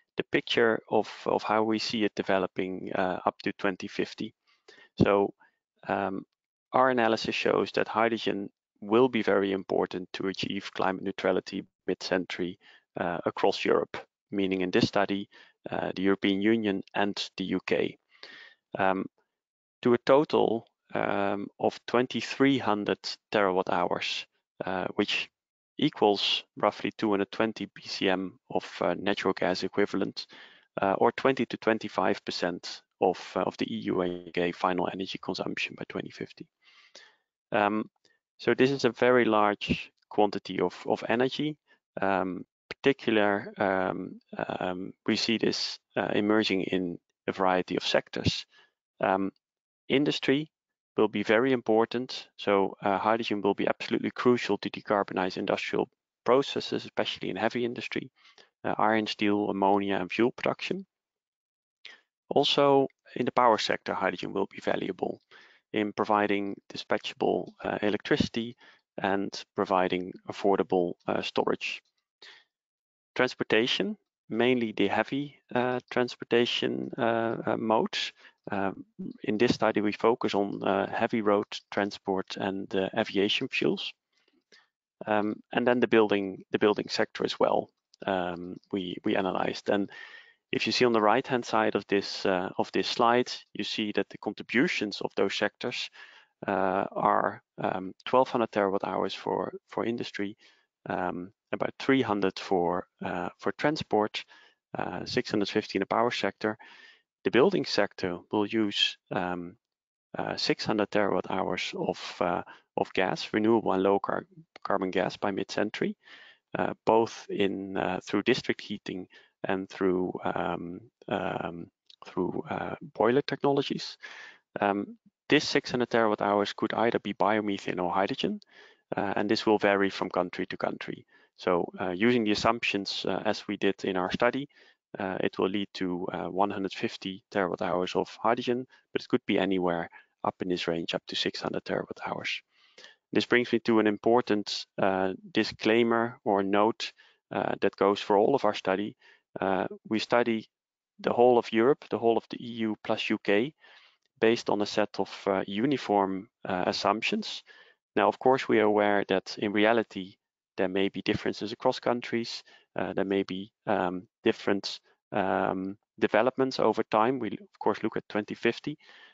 the picture of of how we see it developing uh, up to 2050. So um, our analysis shows that hydrogen will be very important to achieve climate neutrality mid-century uh, across Europe. meaning in this study, uh, the European Union and the UK, um, to a total um, of 2,300 terawatt hours, uh, which equals roughly 220 BCM of uh, natural gas equivalent, uh, or 20 to 25% of, uh, of the EU and UK final energy consumption by 2050. Um, so this is a very large quantity of, of energy. Um, particular, um, um, we see this uh, emerging in a variety of sectors. Um, industry will be very important. So uh, hydrogen will be absolutely crucial to decarbonize industrial processes, especially in heavy industry, uh, iron, steel, ammonia, and fuel production. Also, in the power sector, hydrogen will be valuable in providing dispatchable uh, electricity and providing affordable uh, storage. Transportation, mainly the heavy uh, transportation uh, uh, modes. Um, in this study, we focus on uh, heavy road transport and aviation fuels. Um, and then the building, the building sector as well. Um, we we analyzed, and if you see on the right hand side of this uh, of this slide, you see that the contributions of those sectors uh, are um, 1200 terawatt hours for for industry, um, about 300 for uh, for transport, uh, 650 in the power sector. The building sector will use um, uh, 600 terawatt hours of uh, of gas, renewable and low car carbon gas by mid-century, both in through district heating and through um, um, through uh, boiler technologies. Um, this 600 terawatt hours could either be biomethane or hydrogen, uh, and this will vary from country to country. So uh, using the assumptions uh, as we did in our study, uh, it will lead to uh, 150 terawatt hours of hydrogen, but it could be anywhere up in this range, up to 600 terawatt hours. This brings me to an important disclaimer or note that goes for all of our study, uh, we study the whole of Europe, the whole of the EU plus UK, based on a set of uh, uniform uh, assumptions. Now, of course, we are aware that in reality, there may be differences across countries. Uh, there may be um, different um, developments over time. We, of course, look at 2050.